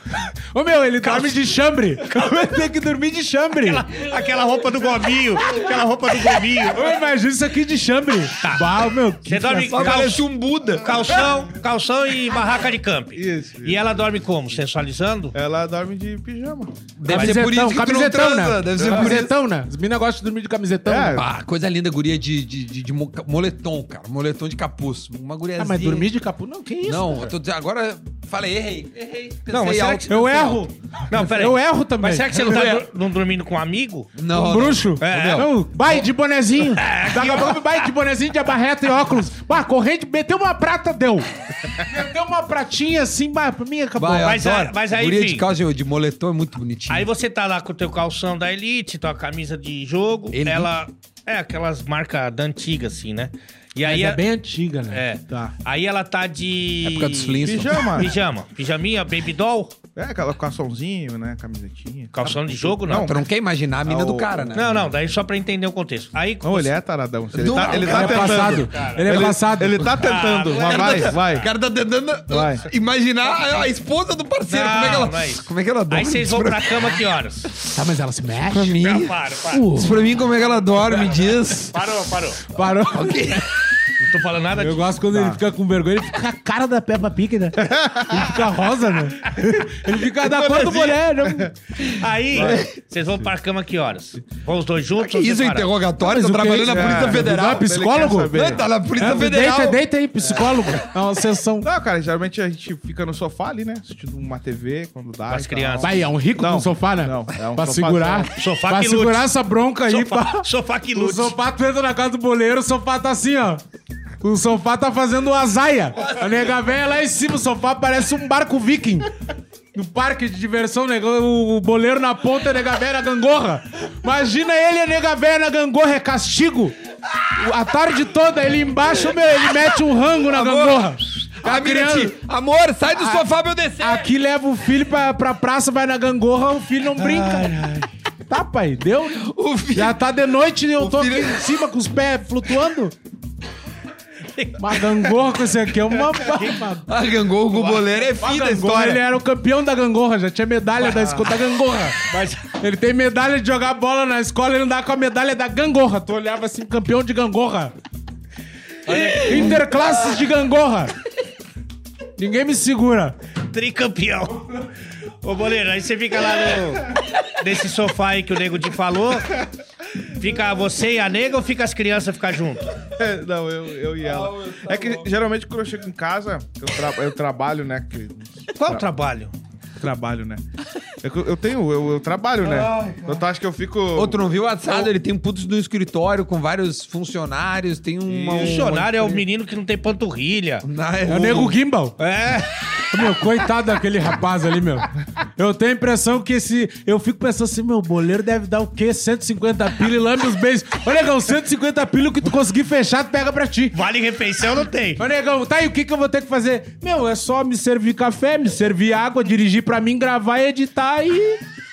Ô meu, ele dorme de chambre. Tem que dormir de chambre. Aquela roupa do gominho. Aquela roupa do gominho. Eu imagino isso aqui de chambre. Tá. meu. que Você dorme engraçado. calço, um Buda. Calção, calção e barraca de camp. Isso, E isso. ela dorme como? Sensualizando? Ela dorme de pijama. Deve ser por isso que tu não camisetão, né? transa. Deve ser por isso. Camisetão, né? As minas gostam de dormir de camisetão. É, Ah, coisa linda, guria de, de, de, de mo- moletom, cara. Moletom de capuz. Uma guriazinha. Ah, mas dormir de capuz? Não, que isso? Não, eu tô dizendo, agora falei, errei. Errei. Pensei Não, mas será alto, que- Eu pensei erro. alto. Não, peraí. Eu erro também. Mas será que você não tá dur- não dormindo com um amigo? Não, Um não. bruxo? É. Não, vai de bonezinho. Daqui a pouco vai de bonezinho, de abarreta e óculos. Bah, corrente, meteu uma prata, deu. meteu uma pratinha assim, bah, pra mim acabou. Vai, eu Mas a- adoro. mas aí, Guria enfim. de calça de moletom é muito bonitinho. Aí você tá lá com o teu calção da Elite, tua camisa de jogo. Elite. Ela. É, aquelas marcas da antiga, assim, né? E aí. Mas é a- bem antiga, né? É. Tá. Aí ela tá de. Época dos Flintstones. Pijama. Pijama. Pijaminha, baby doll. É, aquela calçãozinho, né? Camisetinha. Calção de jogo, não. Tu não quer imaginar a mina Ah, do o- cara, né? É. Não, não, daí só pra entender o contexto. Aí Não, ele é taradão. Ele Não, tá, ele cara, tá Ele é tentando. passado. Ele é passado. Ele tá tentando. Ah, mas vai, O vai. cara tá tentando Vai. imaginar a, a esposa do parceiro. Não, como é que ela. não é isso. Como é que ela dorme? Aí vocês vão pra cama que horas? Tá, mas ela se mexe? Pra mim. Não, para, para. Diz pra mim como é que ela dorme, diz. Parou, parou. Parou. Não tô falando nada Eu disso. gosto quando ele fica com vergonha, ele fica a cara da Peppa Pig, né? Ele fica rosa, né? Ele fica da cor do mulher. né? Aí, vocês vão pra cama que horas? Vão os dois juntos? Que ou isso é separados? interrogatório? Mas Tá o que trabalhando na é isso? Polícia É. Federal. Ah, psicólogo? Ele quer saber. Não, tá na Polícia É, Federal. Deita, deita aí, psicólogo. É uma sessão. Não, cara, geralmente a gente fica no sofá ali, né? Assistindo uma TV quando dá. Com as e tal. crianças. Vai, é um rico Não, no sofá, né? não, é um pra sofá- segurar. sofá pra que lute. segurar essa bronca aí. Sofá, pá. sofá que O lute. sofá, tu entra na casa do boleiro, o sofá tá assim, ó. O sofá tá fazendo azaia. A nega velha lá em cima, o sofá parece um barco viking. No parque de diversão, nega- o o boleiro na ponta, a nega velha na gangorra. Imagina ele, e a nega velha na gangorra, é castigo. O- A tarde toda, ele embaixo, meu, ele mete um rango na Amor, gangorra. A A mina criança... te- Amor, sai do sofá pra eu descer. Aqui leva o filho pra, pra praça, vai na gangorra, o filho não brinca. Tá, pai, deu? O filho- Já tá de noite e eu O tô filho- aqui em cima com os pés flutuando. Uma gangorra com esse aqui é uma... uma A gangorra com o Ah, boleiro é fim da gangorra, história. ele era o campeão da gangorra, já tinha medalha da escola da gangorra. Mas- Ele tem medalha de jogar bola na escola, ele andava com a medalha da gangorra. Tu olhava assim, campeão de gangorra. Interclasses de gangorra. Ninguém me segura. Tricampeão. Ô, Boleiro, aí você fica lá no, nesse sofá aí que o Nego Di falou. Fica você e a nega ou fica as crianças ficar junto? É, Não, eu, eu e ela. Ah, tá é que geralmente quando eu chego em casa, eu, tra- eu trabalho, né? que- Qual o trabalho? trabalho, né? Eu, eu tenho, eu, eu trabalho, né? então tu acha que eu fico. Outro não viu o assado, ele tem putz no escritório com vários funcionários, tem um, uma... O funcionário é o uma- menino que não tem panturrilha. Na- É o Nego Gimbal. É. Meu, coitado daquele rapaz ali, meu. Eu tenho a impressão que esse. Eu fico pensando assim, meu, boleiro deve dar o quê? 150 pila e lambe os beijos. Ô, negão, 150 pila, o que tu conseguir fechar, tu pega pra ti. Vale refeição não tem. Ô, negão, tá aí, o que que eu vou ter que fazer? Meu, é só me servir café, me servir água, dirigir pra mim, gravar, editar e.